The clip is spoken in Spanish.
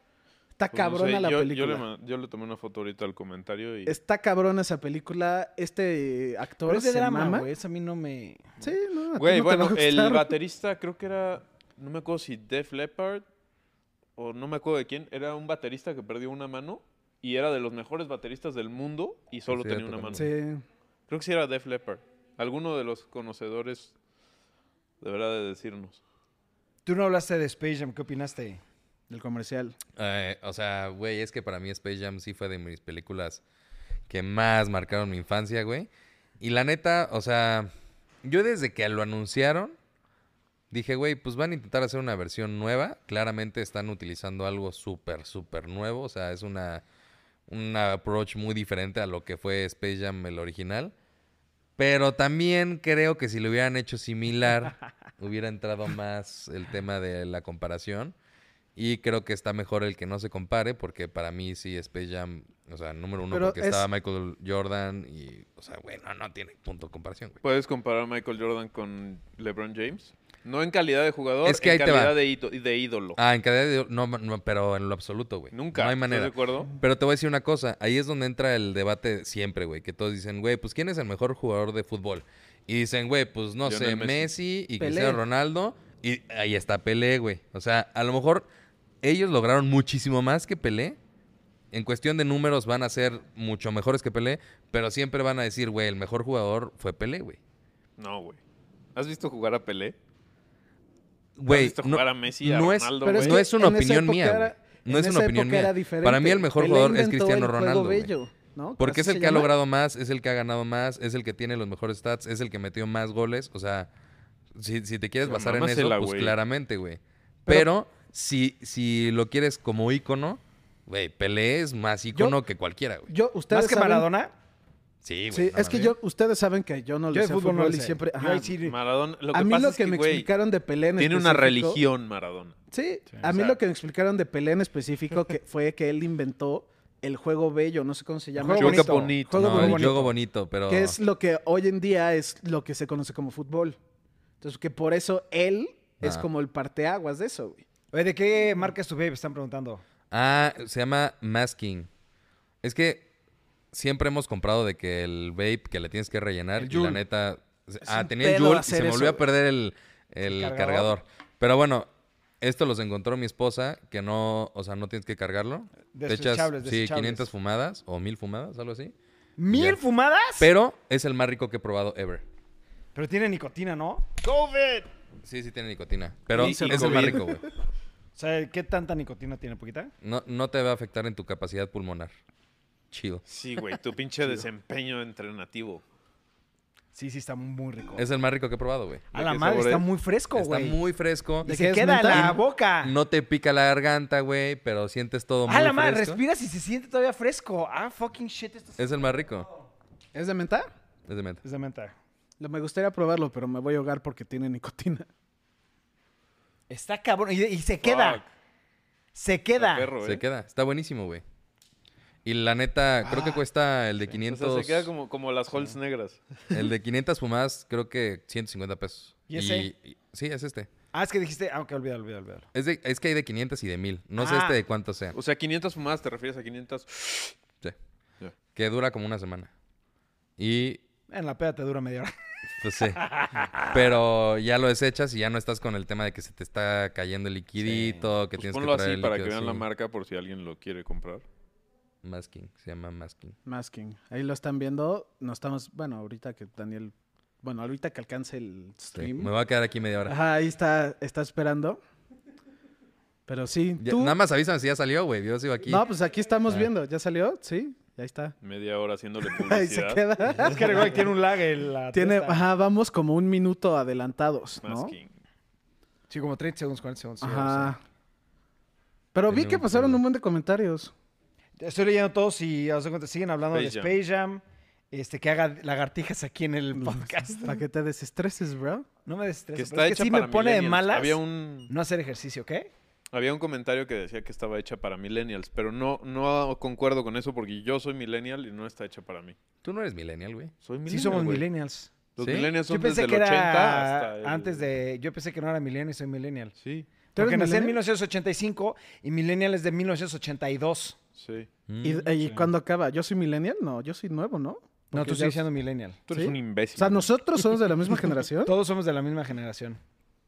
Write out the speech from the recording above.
Está Pues no cabrona sé, la yo, película. Yo le, ma- yo le tomé una foto ahorita al comentario y Está cabrona esa película. Este actor Pero es de se drama, mama. güey. Eso a mí no me. Sí, no, a ti Güey, no te va a bueno, el gustar. baterista creo que era, no me acuerdo si Def Leppard o no me acuerdo de quién, era un baterista que perdió una mano y era de los mejores bateristas del mundo y solo Sí, tenía una mano. Sí. Creo que sí era Def Leppard. Alguno de los conocedores deberá de decirnos. Tú no hablaste de Space Jam, ¿qué opinaste? Del comercial. Eh, o sea, güey, es que para mí Space Jam sí fue de mis películas que más marcaron mi infancia, güey. Y la neta, o sea, yo desde que lo anunciaron, dije, güey, pues van a intentar hacer una versión nueva. Claramente están utilizando algo súper, súper nuevo. O sea, es una, un approach muy diferente a lo que fue Space Jam el original. Pero también creo que si lo hubieran hecho similar, hubiera entrado más el tema de la comparación. Y creo que está mejor el que no se compare, porque para mí sí Space Jam O sea, número uno, Pero porque es- estaba Michael Jordan y, o sea, güey, no, no tiene punto de comparación, güey. ¿Puedes comparar a Michael Jordan con LeBron James? No en calidad de jugador, Es que en ahí te calidad va. De, ído- de ídolo. Ah, en cadena de... No, no, pero en lo absoluto, güey. Nunca. No hay ¿estás manera. de acuerdo? Pero te voy a decir una cosa, ahí es donde entra el debate siempre, güey, que todos dicen, güey, pues ¿quién es el mejor jugador de fútbol? Y dicen, güey, pues no Lionel sé, Messi. Messi, y Pelé. Cristiano Ronaldo, y ahí está Pelé, güey. O sea, a lo mejor ellos lograron muchísimo más que Pelé. En cuestión de números van a ser mucho mejores que Pelé, pero siempre van a decir, güey, el mejor jugador fue Pelé, güey. No, güey. ¿Has visto jugar a Pelé? ¿Has Güey, visto no, jugar a Messi, a no es- Ronaldo, Pero güey? no es una en esa opinión época mía, era- güey. No en es esa una época opinión era mía. diferente. Para mí el mejor Pelé jugador es inventó Cristiano el juego Ronaldo. güey. bello, ¿no? Porque es ¿Así el se que ha llama? logrado más, es el que ha ganado más, es el que tiene los mejores stats, es el que metió más goles. O sea, si, si te quieres La basar en eso, mamársela, pues güey. claramente, güey. Pero, si, si lo quieres como ícono, güey, Pelé es más ícono que cualquiera, güey. Yo, ustedes Más que saben- Maradona, Sí, Sí, güey. no es que mames. yo, ustedes saben que yo no yo le de sé fútbol no le y sé. siempre. Yo ajá. ahí sí- Maradona, lo que a mí pasa lo es que, me güey, explicaron de Pelé en tiene una específico- religión Maradona. Sí, o a mí sea- lo que me explicaron de Pelé en específico que fue que él inventó el juego bello, no sé cómo se llama. juego Juego bonito. bonito. Juego No, el bonito. juego bonito, pero... Que es lo que hoy en día es lo que se conoce como fútbol. Entonces, que por eso él es Ah. como el parteaguas de eso, güey. Oye, ¿de qué marca es tu babe? Están preguntando. Ah, se llama Masking. Es que siempre hemos comprado de que el vape que le tienes que rellenar El y la Joule. neta. ah, un tenía el pedo Joule y hacer se me eso, volvió a güey. perder el, el cargador. cargador. Pero bueno, esto los encontró mi esposa, que no, o sea, no tienes que cargarlo. Te echas, Desechables, sí, desechables. 500 fumadas o 1000 fumadas, algo así. ¿Mil Ya. fumadas? Pero, Pero es el más rico que he probado ever. tiene nicotina, ¿no? ¡COVID! Sí, sí tiene nicotina. Pero Y- y es el más COVID. rico, güey. O sea, ¿qué tanta nicotina tiene, poquita? No, no te va a afectar en tu capacidad pulmonar. Chido. Sí, güey, tu pinche desempeño entrenativo. Sí, sí, está muy rico. Es el más rico que he probado, güey. A la qué madre, sabor está es? muy fresco, Está güey. muy fresco. Y ¿De se qué es queda en menta? la boca. No te pica la garganta, güey, pero sientes todo muy a la madre, fresco. respiras y se siente todavía fresco. Ah, fucking shit, esto es- Es el más rico. ¿Es de menta? Es de menta. es de menta. Lo- Me gustaría probarlo, pero me voy a ahogar porque tiene nicotina. Está cabrón. Y, y se queda. Fuck. Se queda. Está perro, ¿eh? Se queda. Está buenísimo, güey. Y la neta, creo que cuesta el de Ah. O 500... sea, se queda como, como las holes negras. El de 500 fumadas, creo que 150 pesos. ¿Y ese? sí, es este. Ah, es que dijiste. Ah, ok, olvídalo, olvídalo, olvídalo. Es, de- es que hay de 500 y de 1000. No sé Ah. este de cuánto sea. O sea, 500 fumadas, ¿te refieres a 500? Sí. Ya. Que dura como una semana. Y... En la peda te dura media hora. Pues sí. Pero ya lo desechas y ya no estás con el tema de que se te está cayendo el liquidito, que Pues tienes ponlo que traer así el para que líquido vean la así. marca por si alguien lo quiere comprar. Masking, se llama masking. Masking. Ahí lo están viendo. No estamos. Bueno, ahorita que Daniel. Bueno, ahorita que alcance el Sí, stream. Me voy a quedar aquí media hora. Ajá, ahí está, está esperando. Pero sí, Ya- tú. nada más avísame si ya salió, güey. Yo sigo aquí. No, pues aquí estamos Ah. viendo. ¿Ya salió? Sí, ahí está. Media hora haciéndole Ahí se publicidad. queda. Es que el güey tiene un lag en la. Tiene, testa. ajá, vamos como un minuto adelantados, ¿no? Masking. Sí, como 30 segundos, 40 segundos. sí, o Ajá. Pero vi Tenía que un pasaron problema. un montón de comentarios. sea. Estoy leyendo todos y haz de cuenta, siguen hablando Space Jam. de Space Jam. Este, que haga lagartijas aquí en el podcast. Para que te desestreses, bro. No me destreses. Que pero está es hecha que sí para me pone de millennials. malas Había un, no hacer ejercicio, ¿qué? Había un comentario que decía que estaba hecha para millennials, pero no, no concuerdo con eso porque yo soy millennial y no está hecha para mí. Tú no eres millennial, güey. Soy millennial. Sí, somos güey. millennials. Los ¿Sí? millennials son Yo pensé desde que el 80 era hasta el- antes de. Yo pensé que no era millennial y soy millennial. Sí, ¿Tú eres Porque nací en millennial? 1985 y millennial es de 1982. sí. Mm. ¿Y, y cuándo acaba? ¿Yo soy millennial? No, yo soy nuevo, ¿no? No, Porque tú ya- sigues siendo millennial. Tú eres ¿Sí? un imbécil. O sea, nosotros somos de la misma generación. Todos somos de la misma generación.